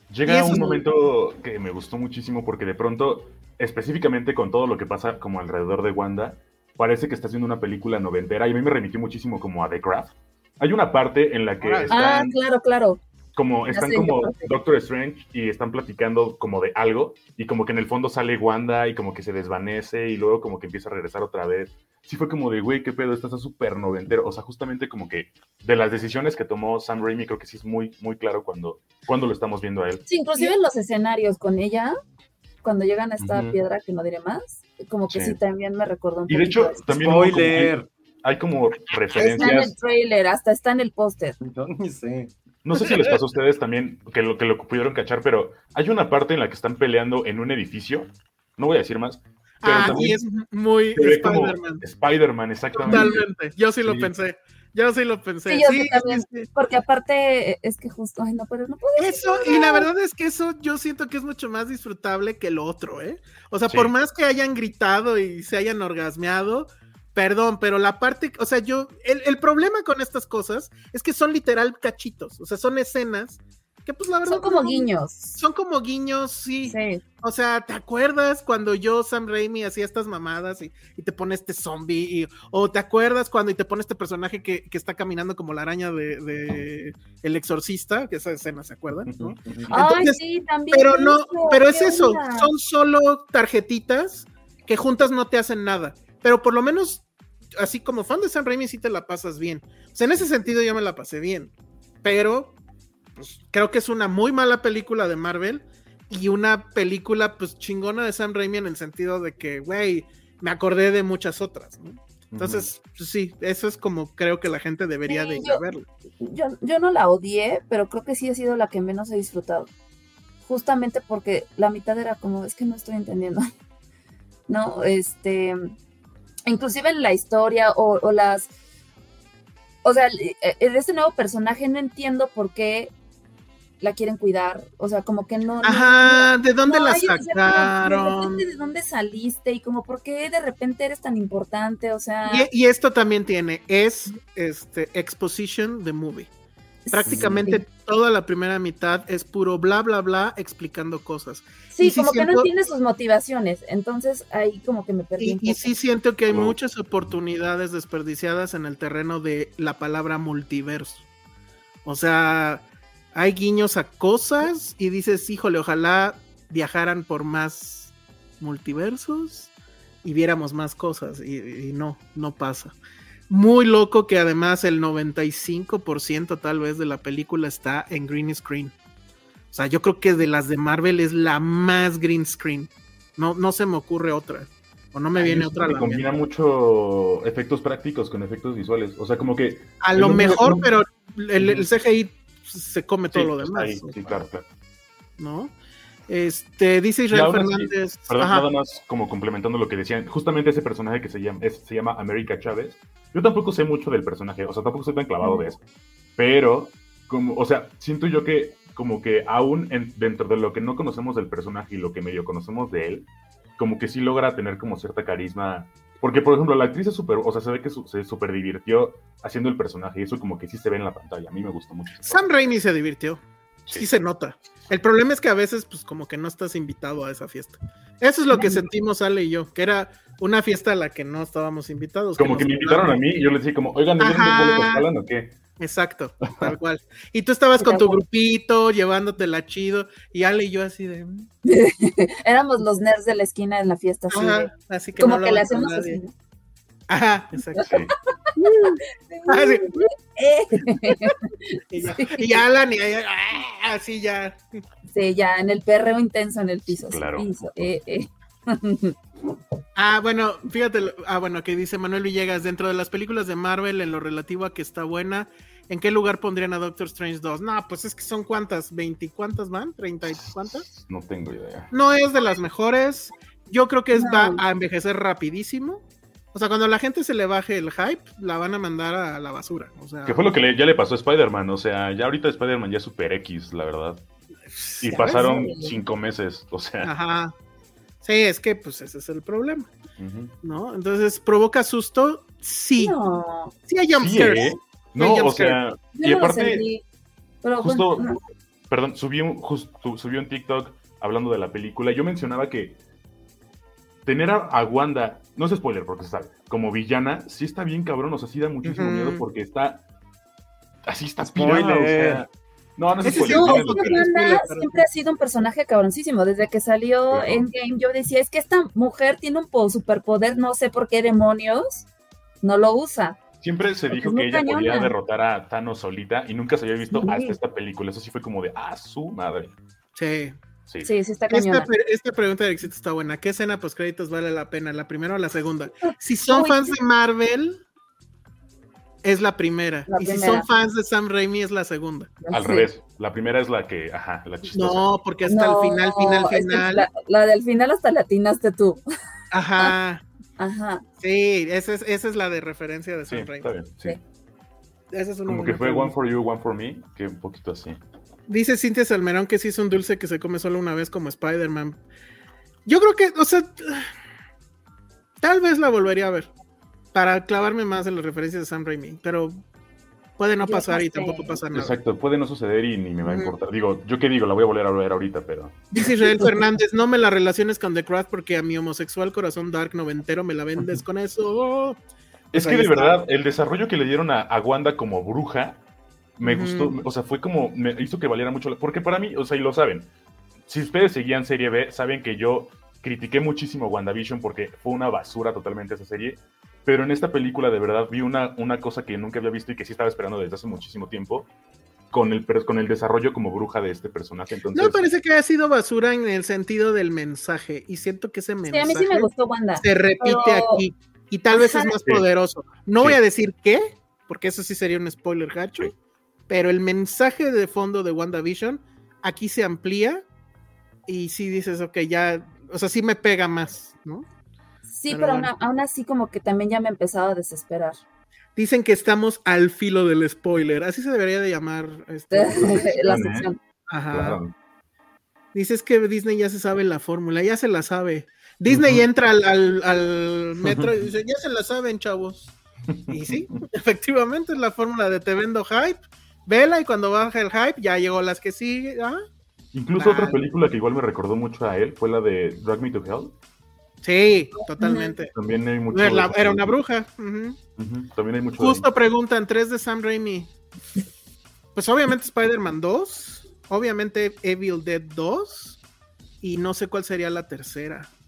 Y Llega eso es un muy- momento que me gustó muchísimo porque de pronto, específicamente con todo lo que pasa como alrededor de Wanda, parece que está haciendo una película noventera y a mí me remitió muchísimo como a The Craft. Hay una parte en la que Órale. Ah, están claro, claro. como, están sé, como yo creo que- Doctor Strange y están platicando como de algo y como que en el fondo sale Wanda y como que se desvanece y luego como que empieza a regresar otra vez. Sí fue como de, güey, qué pedo, estás súper noventero. O sea, justamente como que de las decisiones que tomó Sam Raimi creo que sí es muy, muy claro cuando, cuando lo estamos viendo a él. Sí, inclusive en los escenarios con ella, cuando llegan a esta Ujú. piedra, que no diré más, como que sí, Sí. también me recordó un Y de poquito hecho, a eso. también hubo como que- Spoiler. hay como Está en el referencias. trailer, hasta está en el póster. Yo ni sé. No sé si les pasó a ustedes también que lo que lo pudieron cachar, pero hay una parte en la que están peleando en un edificio. No voy a decir más. Pero Ah, y también es muy se ve como Spider-Man. Spider-Man, exactamente. Totalmente, yo sí lo Sí. pensé. Yo sí lo pensé. Sí, yo Sí, sí también. sí, sí. Porque aparte, eh, es que justo, ay, no, pero no puedo. Eso, y la verdad es que eso yo siento que es mucho más disfrutable que lo otro, ¿eh? O sea, Sí. por más que hayan gritado y se hayan orgasmeado, perdón, pero la parte, o sea, yo, el, el problema con estas cosas es que son literal cachitos, o sea, son escenas que pues la verdad... Son como no- guiños. Son como guiños, sí. Sí. O sea, ¿te acuerdas cuando yo, Sam Raimi, hacía estas mamadas y, y te pone este zombie? Y- ¿O te acuerdas cuando y te pone este personaje que, que está caminando como la araña de, de El Exorcista? Que esa escena, ¿se acuerdan? no? Ay, Entonces, sí, también. Pero no, eso, pero es qué eso, onda. son solo tarjetitas que juntas no te hacen nada. Pero por lo menos, así como fan de Sam Raimi, sí te la pasas bien. O sea, en ese sentido yo me la pasé bien. Pero pues, creo que es una muy mala película de Marvel y una película pues chingona de Sam Raimi en el sentido de que, güey, me acordé de muchas otras. ¿no? Entonces, sí, eso es como creo que la gente debería Sí, de ir yo- a verlo. yo, yo no la odié, pero creo que sí ha sido la que menos he disfrutado. Justamente porque la mitad era como, es que no estoy entendiendo. No, este, inclusive en la historia o, o las, o sea, el- el- este nuevo personaje no entiendo por qué la quieren cuidar, o sea, como que no. no- Ajá, ¿de dónde no, la ay, o sea, como, De, sacaron? repente, ¿De dónde saliste? Y como, ¿por qué de repente eres tan importante? O sea, Y, y esto también tiene, es este exposition de movie. Prácticamente toda la primera mitad es puro bla bla bla explicando cosas. Sí, Y sí como que no siento- entiende sus motivaciones. Entonces ahí como que me perdí. Y, un y poco. sí siento que hay muchas oportunidades desperdiciadas en el terreno de la palabra multiverso. O sea, hay guiños a cosas y dices, híjole, ojalá viajaran por más multiversos y viéramos más cosas. Y, y no, no pasa. Muy loco que además el 95% tal vez de la película está en green screen. O sea, yo creo que de las de Marvel es la más green screen. No, no se me ocurre otra. O no me viene otra. a que la combina mente. mucho efectos prácticos con efectos visuales. O sea, como que. A lo Yo- mejor, pero el, el CGI se come todo sí, lo pues, demás. ahí, o sí, sea, claro, claro. ¿No? Este, dice Y Israel aún así, Fernández. perdón, ajá. nada más como complementando lo que decían, justamente ese personaje que se llama, es- se llama América Chávez, yo tampoco sé mucho del personaje, o sea, tampoco soy tan clavado de eso, pero, como, o sea, siento yo que como que aún en- dentro de lo que no conocemos del personaje y lo que medio conocemos de él, como que sí logra tener como cierta carisma, porque por ejemplo la actriz es súper, o sea, se ve que su- se súper divirtió haciendo el personaje y eso como que sí se ve en la pantalla, a mí me gustó mucho. Sam Raimi se divirtió. Sí. Sí. se nota. El problema es que a veces, pues, como que no estás invitado a esa fiesta. Eso es lo que sentimos Ale y yo, que era una fiesta a la que no estábamos invitados. Como que nos me invitaron a hablaron. mí y yo les dije como, oigan, ¿no Ajá. tienen boletos, Alan, o qué? Exacto, tal cual. Y tú estabas con tu grupito, llevándotela chido, y Ale y yo así de. mm, Éramos los nerds de la esquina en la fiesta. sí. ajá, así que como no que le hablabas con hacemos así. nadie. ¿no? Ajá, exacto. Sí. Ah, sí. Eh. Y, ya- y Alan, y ella, ah, así ya. Sí, ya, en el perreo intenso en el piso. sí, Claro. piso, eh, eh. Ah, bueno, fíjate, lo- ah, bueno, que dice Manuel Villegas, dentro de las películas de Marvel, en lo relativo a que está buena, ¿en qué lugar pondrían a Doctor Strange 2? No, pues es que son cuántas, veinti cuántas van, treinta y cuántas. No tengo idea. No es de las mejores, yo creo que es, va No. a envejecer rapidísimo. O sea, cuando la gente se le baje el hype, la van a mandar a la basura. O sea, Que fue lo que le- ya le pasó a Spider-Man, o sea, ya ahorita Spider-Man ya es super X, la verdad. Y pues, ya pasaron ves. cinco meses, o sea. ves. Ajá. Sí, es que pues ese es el problema, ujú. ¿no? Entonces, ¿provoca susto? Sí. No, Sí hay jump Sí, scares. ¿eh? No, Jump o scare. sea, yo Y no aparte, lo sentí. Pero justo, bueno, no. perdón, subí un, justo, subí un TikTok hablando de la película. Yo mencionaba que tener a, a Wanda, no es spoiler porque se sabe, como villana, sí está bien cabrón, o sea, sí da muchísimo Ujú. miedo porque está, así está pirada, Spoiler. o sea. No, no es Ese sí spoiler. No, Yo- es díganlo. que yo- Wanda yo- siempre ha sido un personaje cabroncísimo. Desde que salió Claro. en Game, yo decía, es que esta mujer tiene un po- superpoder, no sé por qué demonios, no lo usa. Siempre se Porque dijo es muy que ella podía cañona. derrotar a Thanos solita y nunca se había visto Sí. hasta esta película. Eso sí fue como de, ah, su madre. Sí. Sí. Sí, sí está cañona. Esta, pre- esta pregunta de éxito está buena. ¿Qué escena post créditos vale la pena? ¿La primera o la segunda? Si son Uy, fans de Marvel, es la primera. La y si primera. son fans de Sam Raimi, es la segunda. Al Sí. revés. La primera es la que, ajá, la chistosa. No, porque hasta No, el final, final, es que final. La, la del final hasta latinaste tú. Ajá. Ajá. Sí, esa es, esa es la de referencia de Sí, Sam está Raimi. bien. sí. Sí. Esa es una Como buena que fue pregunta. One for You, One for Me, que un poquito así. Dice Cintia Salmerón que sí es un dulce que se come solo una vez como Spider-Man. Yo creo que, o sea, tal vez la volvería a ver para clavarme más en las referencias de Sam Raimi, pero puede no Yo pasar no y sé. tampoco pasa nada. Exacto, puede no suceder y ni me va a Ujú. importar. Digo, yo qué digo, la voy a volver a ver ahorita, pero. Dice Israel Fernández, no me la relaciones con The Craft porque a mi homosexual corazón dark noventero me la vendes con eso. Es Pues que ahí de está. verdad, el desarrollo que le dieron a, a Wanda como bruja, me Ujú. gustó, o sea, fue como, me hizo que valiera mucho, la- porque para mí, o sea, y lo saben, si ustedes seguían Serie B, saben que yo critiqué muchísimo WandaVision porque fue una basura totalmente esa serie, pero en esta película de verdad vi una, una cosa que nunca había visto y que sí estaba esperando desde hace muchísimo tiempo, con el, per- con el desarrollo como bruja de este personaje, entonces... No parece que haya sido basura en el sentido del mensaje y siento que ese Sí, mensaje a mí sí me gustó Wanda. se repite pero- aquí. y tal vez es Ajá. más Sí. poderoso. No Sí. voy a decir qué, porque eso sí sería un spoiler gacho, Sí. pero el mensaje de fondo de WandaVision aquí se amplía y sí dices, ok, ya, o sea, sí me pega más, ¿no? Sí, Pero pero, bueno. aún, aún así como que también ya me empezaba a desesperar. Dicen que estamos al filo del spoiler, así se debería de llamar. Este, la sección. ajá. Claro. Dices que Disney ya se sabe la fórmula, ya se la sabe. Disney entra al, al- al metro y dice, ya se la saben, chavos. Y sí, efectivamente es la fórmula de te vendo hype, vela y cuando baja el hype ya llegó las que sigue. Ah, Incluso otra Vale. película que igual me recordó mucho a él fue la de Drag Me to Hell. Sí, totalmente. También hay mucho. Era, la- era una bruja. ujú. Ujú, También hay mucho. de- Justo preguntan, tres de Sam Raimi. Pues obviamente Spider-Man 2, obviamente Evil Dead 2 y no sé cuál sería la tercera.